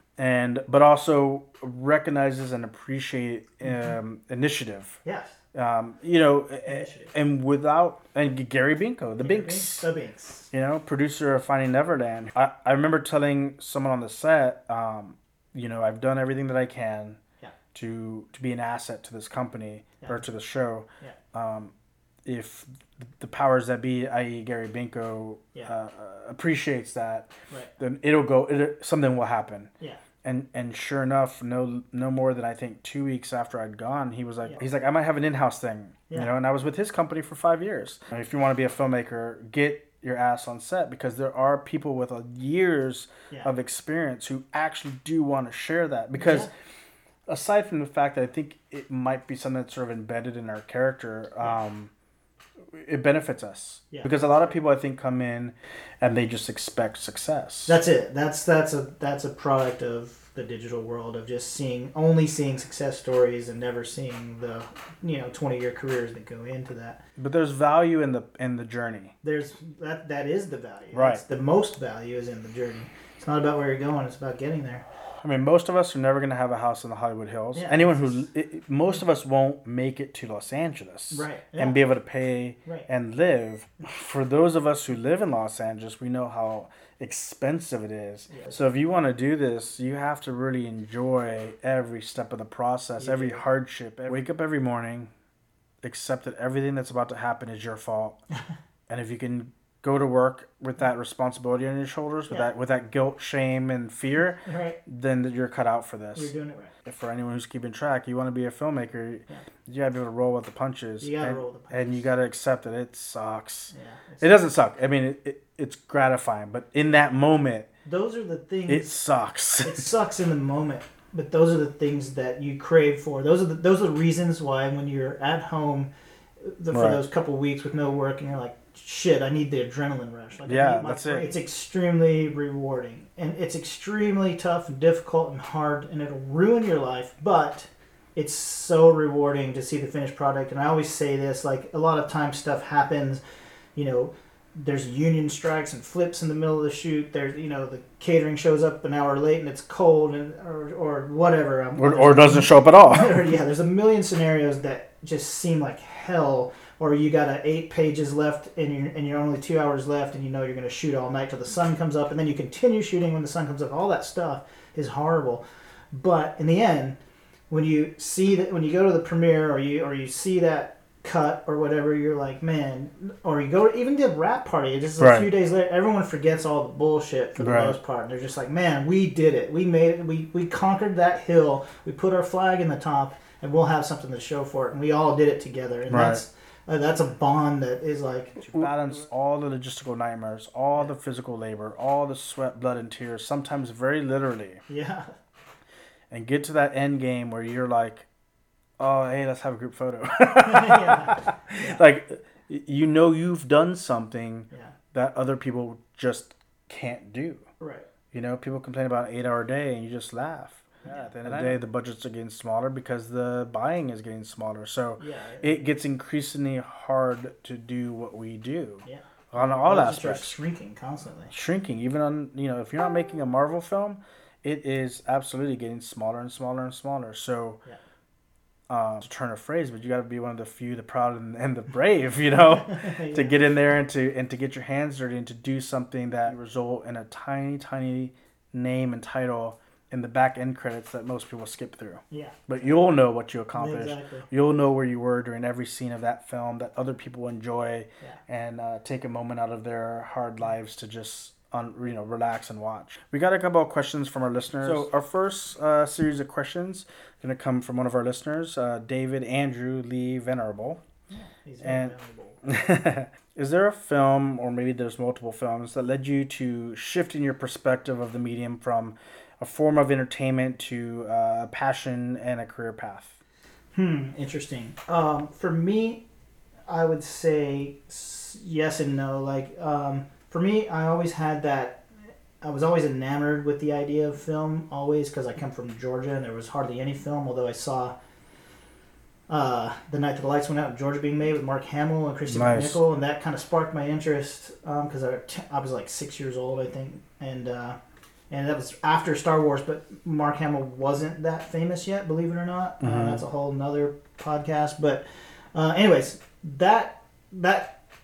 and but also recognizes and appreciate Mm-hmm. um, initiative. yes. Um, you know, Initiative. and without and Gary Binkow, the Binks, The Binks. you know, producer of Finding Neverland. I, I remember telling someone on the set, um, you know, I've done everything that I can Yeah. to to be an asset to this company Yeah. or to the show. Yeah. Um, if the powers that be, i.e., Gary Binkow, Yeah. uh, uh, appreciates that, Right. then it'll go. It, something will happen Yeah. And and sure enough, no no more than I think two weeks after I'd gone, he was like Yeah. he's like I might have an in house thing, Yeah. you know. And I was with his company for five years. If you want to be a filmmaker, get your ass on set because there are people with uh, years of experience who actually do want to share that because. Aside from the fact that I think it might be something that's sort of embedded in our character, um, it benefits us Yeah. because a lot of people I think come in and they just expect success. That's it. That's that's a that's a product of the digital world of just seeing only seeing success stories and never seeing the you know twenty year careers that go into that. but there's value in the in the journey. There's that that is the value. Right. That's the most value is in the journey. It's not about where you're going. It's about getting there. I mean, most of us are never going to have a house in the Hollywood Hills. Yeah. Anyone who, it, most of us won't make it to Los Angeles, Right, yeah. and be able to pay Right. and live. For those of us who live in Los Angeles, we know how expensive it is. Yes. So if you want to do this, you have to really enjoy every step of the process, You every hardship. Wake up every morning, accept that everything that's about to happen is your fault, and if you can go to work with that responsibility on your shoulders, with Yeah. that with that guilt, shame, and fear, Right. then you're cut out for You're this. doing it right. If for anyone who's keeping track, you want to be a filmmaker, Yeah. you gotta be able to roll with the punches. You gotta and, roll with the punches. and you gotta accept that it sucks. Yeah. It doesn't suck. I mean, it, it, it's gratifying, but in that moment, those are the things. it sucks. it sucks in the moment, but those are the things that you crave for. Those are the those are the reasons why when you're at home the, for those couple weeks with no work and you're like, shit, I need the adrenaline rush. Like, I Yeah, need my that's break." it. It's extremely rewarding and it's extremely tough and difficult and hard and it'll ruin your life, but it's so rewarding to see the finished product. And I always say this, like a lot of times stuff happens, you know, there's union strikes and flips in the middle of the shoot. There's, you know, the catering shows up an hour late and it's cold and or, or whatever. Or, or doesn't show up at all. or, yeah, there's a million scenarios that just seem like hell. Or you got a eight pages left and you're, and you're only two hours left and you know you're going to shoot all night till the sun comes up and then you continue shooting when the sun comes up. All that stuff is horrible. But in the end, when you see that, when you go to the premiere or you or you see that cut or whatever, you're like, man. Or you go to, even the wrap party. Just a few days later, everyone forgets all the bullshit for the Right. most part. And they're just like, man, we did it. We made it. We we conquered that hill. We put our flag in the top, and we'll have something to show for it. And we all did it together. And Right. that's uh, that's a bond that is like To balance all the logistical nightmares, all the physical labor, all the sweat, blood, and tears, sometimes very literally, yeah, and get to that end game where you're like, oh, hey, let's have a group photo. yeah, like, you know, you've done something yeah, that other people just can't do. right. You know, people complain about an eight hour day and you just laugh. Yeah, at the end of the day, the budgets are getting smaller because the buying is getting smaller. So Yeah, it gets increasingly hard to do what we do yeah. on all Budgets aspects. shrinking constantly. Shrinking, even on, you know, if you're not making a Marvel film, it is absolutely getting smaller and smaller and smaller. So, Yeah. um, to turn a phrase, but you got to be one of the few, the proud, and, and the brave, you know, to get in there and to and to get your hands dirty and to do something that result in a tiny, tiny name and title in the back end credits that most people skip through. Yeah, But you'll know what you accomplished. exactly. You'll know where you were during every scene of that film that other people enjoy, Yeah. and uh, take a moment out of their hard lives to just un, you know relax and watch. We got a couple of questions from our listeners. So our first uh, series of questions going to come from one of our listeners, uh, David Andrew Lee Venerable. He's And- valuable. Is there a film, or maybe there's multiple films, that led you to shifting your perspective of the medium from a form of entertainment to uh, a passion and a career path? Hmm, interesting. Um, for me, I would say yes and no. Like, um, for me, I always had that. I was always enamored with the idea of film, always, because I come from Georgia and there was hardly any film, although I saw uh, The Night That the Lights Went Out in Georgia being made with Mark Hamill and Christian Nice. McNichol, and that kind of sparked my interest because I, t- I was like six years old, I think. And, uh, and that was after Star Wars, but Mark Hamill wasn't that famous yet, believe it or not. Uh, Mhm. that's a whole nother podcast. But, uh, anyways, that that